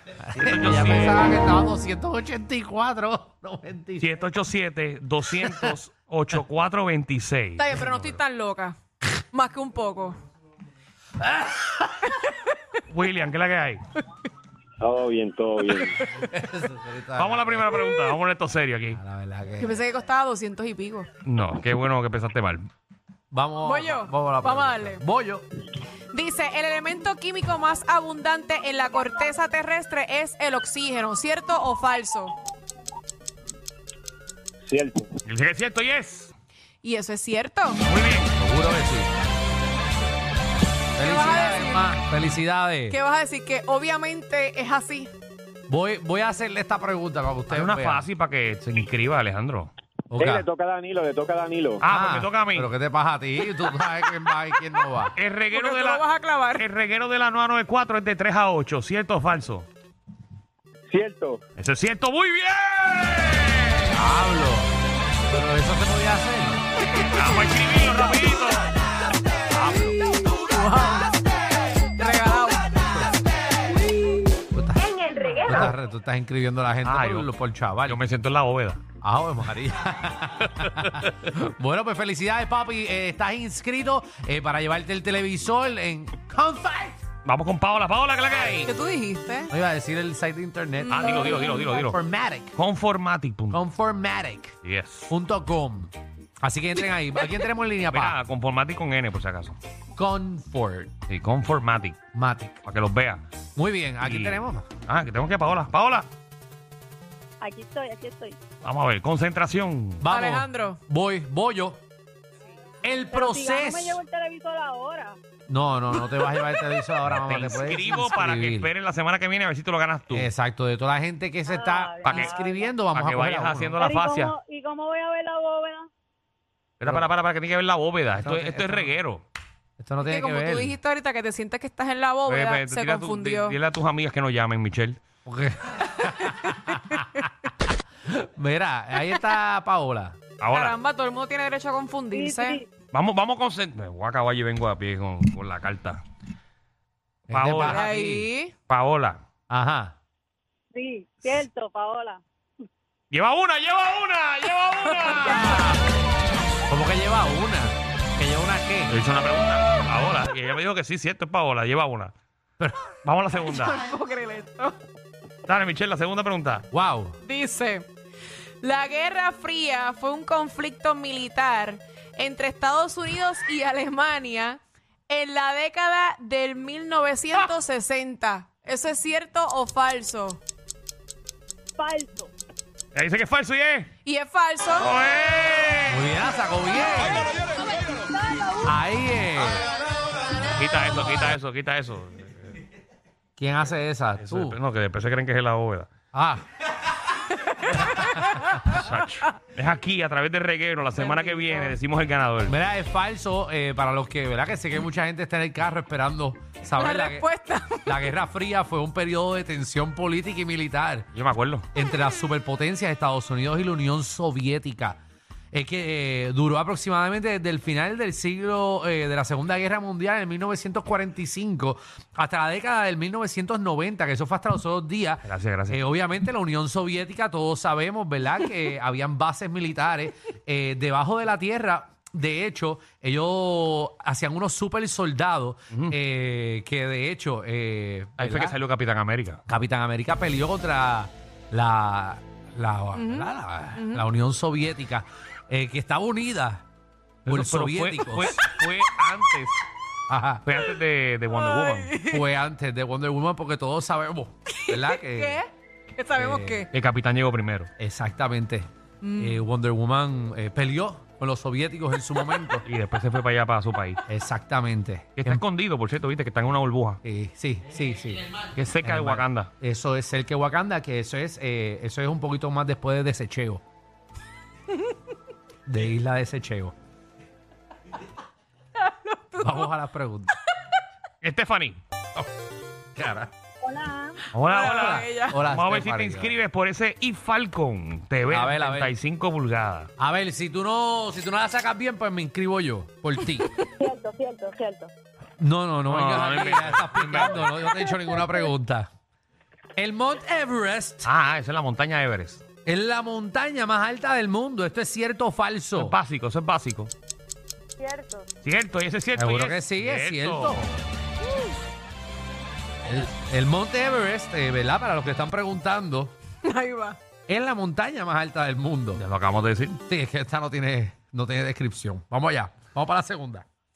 Ya pensaba que estaba 284, 95. 787 208 426 Está bien, pero no estoy tan loca. Más que un poco. William, ¿qué es la que hay? Todo bien, todo bien. Vamos a la primera pregunta, vamos a poner esto serio aquí. La verdad que. Yo pensé que costaba 200 y pico. No, qué bueno que empezaste mal. Vamos, Voy yo. vamos a la Vamos a pregunta. darle. Voy yo. Dice, el elemento químico más abundante en la corteza terrestre es el oxígeno, ¿cierto o falso? Cierto. Dice que es cierto y es. Y eso es cierto. Muy bien. Seguro que sí. ¿Qué vas a Felicidades, decir? ma. Felicidades. ¿Qué vas a decir? Que obviamente es así. Voy, voy a hacerle esta pregunta para que usted Es una vea. fácil para que se inscriba, Alejandro. Ok. Ey, Eh, le toca a Danilo, le toca a Danilo. Ah, porque toca a mí. Pero ¿qué te pasa a ti? Tú sabes quién va y quién no va. El reguero, Porque de tú lo vas la, Eh, a clavar. el reguero de la 994 es de 3 a 8, ¿cierto o falso? Cierto. Eso es cierto, muy bien. Pablo. Pero eso se podía hacer. Vamos a escribirlo rapidito. Regalado. Tú estás, en el reguero. Tú estás, re- tú estás inscribiendo a la gente Ah, por, yo- por chaval. Yo me siento en la bóveda. Ave María. bueno, pues felicidades, papi. Eh, estás inscrito eh, para llevarte el televisor en Confide. Vamos con Paola. Paola, ¿qué es la que hay? ¿Qué tú dijiste? No iba a decir el site de internet. Ah, dilo, dilo, dilo, dilo, dilo. Conformatic. Conformatic. Conformatic. Yes. punto com. Así que entren ahí. ¿A quién tenemos en línea, Mira, pa? conformatic con N, por si acaso. Conformatic. Sí, conformatic. Para que los vean. Muy bien, aquí Y- tenemos. Ah, que tengo que Paola. Paola, Aquí estoy, aquí estoy. vamos a ver. Concentración. Vamos. Alejandro. Voy, voy yo. El Pero si gano, me llevo proceso. el televisor ahora. No, no, no te vas a llevar el televisor ahora, mamá. Te Te puedes inscribo para que inscribir. esperen la semana que viene a ver si te lo ganas tú. Exacto, de toda la gente que se está Ah, Pa' que- inscribiendo, Para vamos que a coger a vayas uno. haciendo la Pero, ¿y, fascia. cómo, ¿Y cómo voy a ver la bóveda? Espera, para, para, para, que tiene que ver la bóveda. Esto, Esto no esto te- es esto no- reguero. Esto no tiene Que que como tú ver. dijiste ahorita que te sientes que estás en la bóveda, Ve, ve, se Eh, dile a pues, tu- confundió. di- dile a tus amigas que no llamen, Michelle. Porque- Mira, ahí está Paola. Este Ahora, Caramba, todo el mundo tiene derecho a confundirse. vamos, vamos con. se- Me voy a acabar y vengo a pie con, con la carta. ¿Qué te Paola. pasa a ti? Ahí. Paola. Ajá. Sí, cierto, Paola. ¡Lleva una! ¡Lleva una! ¡Lleva una! ¿Cómo que lleva una? ¿Que lleva una Yo qué? hice una pregunta. Paola. Y ella me dijo que sí, cierto, es Paola. Lleva una. Vamos a la segunda. No puedo creer esto. Dale, Michelle, la segunda pregunta. Wow. Dice, la Guerra Fría fue un conflicto militar entre Estados Unidos y Alemania en la década del 1960. ¿Eso es cierto o falso? Falso. Ella dice que es falso y es. Y es falso. Ah, ¡Oe! Muy bien, la sacó bien. Ahí es. Quita eso, quita eso, quita eso. ¿Quién hace esa? Eso Tú. después- no, que después se creen que es la bóveda. Ah, Sacho. Es aquí, a través de reguero, la semana que viene decimos el ganador. mira, es falso eh, para los que, ¿verdad? Que sé que mucha gente está en el carro esperando La saber la, que- respuesta. la Guerra Fría fue un periodo de tensión política y militar. Yo me acuerdo. entre las superpotencias Estados Unidos y la Unión Soviética. Es que eh, duró aproximadamente desde el final del siglo eh, de la Segunda Guerra Mundial en 1945 hasta la década del 1990, que eso fue hasta los otros días. Gracias, gracias. Eh, obviamente la Unión Soviética, todos sabemos, ¿verdad? Que habían bases militares eh, debajo de la tierra. De hecho, ellos hacían unos super soldados eh, que de hecho... eh, Ahí fue ¿verdad? que salió Capitán América. Capitán América peleó contra la, la, la- la- la Unión Soviética, eh, que estaba unida por Eso- pero fue, soviéticos. fue- fue antes. Ajá. Fue antes de, de Wonder Woman. Fue antes de Wonder Woman, porque todos sabemos, ¿verdad? ¿Qué? Que, ¿Qué ¿Sabemos eh, qué? El capitán llegó primero. Exactamente. eh, Wonder Woman eh, peleó con los soviéticos en su momento. Y después se fue para allá, para su país. Exactamente. Que está escondido, por cierto, viste, que está en una burbuja. Eh, sí, sí, sí. Que es cerca de Wakanda. Eso es el que Wakanda, que eso es, eh, eso es un poquito más después de Desecheo. De Isla Desecheo. Vamos a las preguntas. Stephanie. Oh, Cara. Hola. Hola, Hola, hola. ella. Hola, Vamos a ver si te Stephanie. inscribes por ese eFalcon TV A de ver, a ver. 35 pulgadas. A ver, si tú no, si tú no la sacas bien, pues me inscribo yo, por ti. Cierto, cierto, cierto. No, no, no, No, vengas no, aquí, no ya estás picando, no, yo no te he hecho ninguna pregunta. El Mount Everest Ah, esa es la montaña Everest. es la montaña más alta del mundo. ¿Esto es cierto o Eso es falso? básico, eso es básico. cierto. Cierto, y eso es cierto. Seguro y que sí, es cierto. El, el Monte Everest, eh, ¿verdad? Para los que están preguntando, Ahí va. es la montaña más alta del mundo. Ya lo acabamos de decir. Sí, es que esta no tiene, no tiene descripción. Vamos allá. Vamos para la segunda.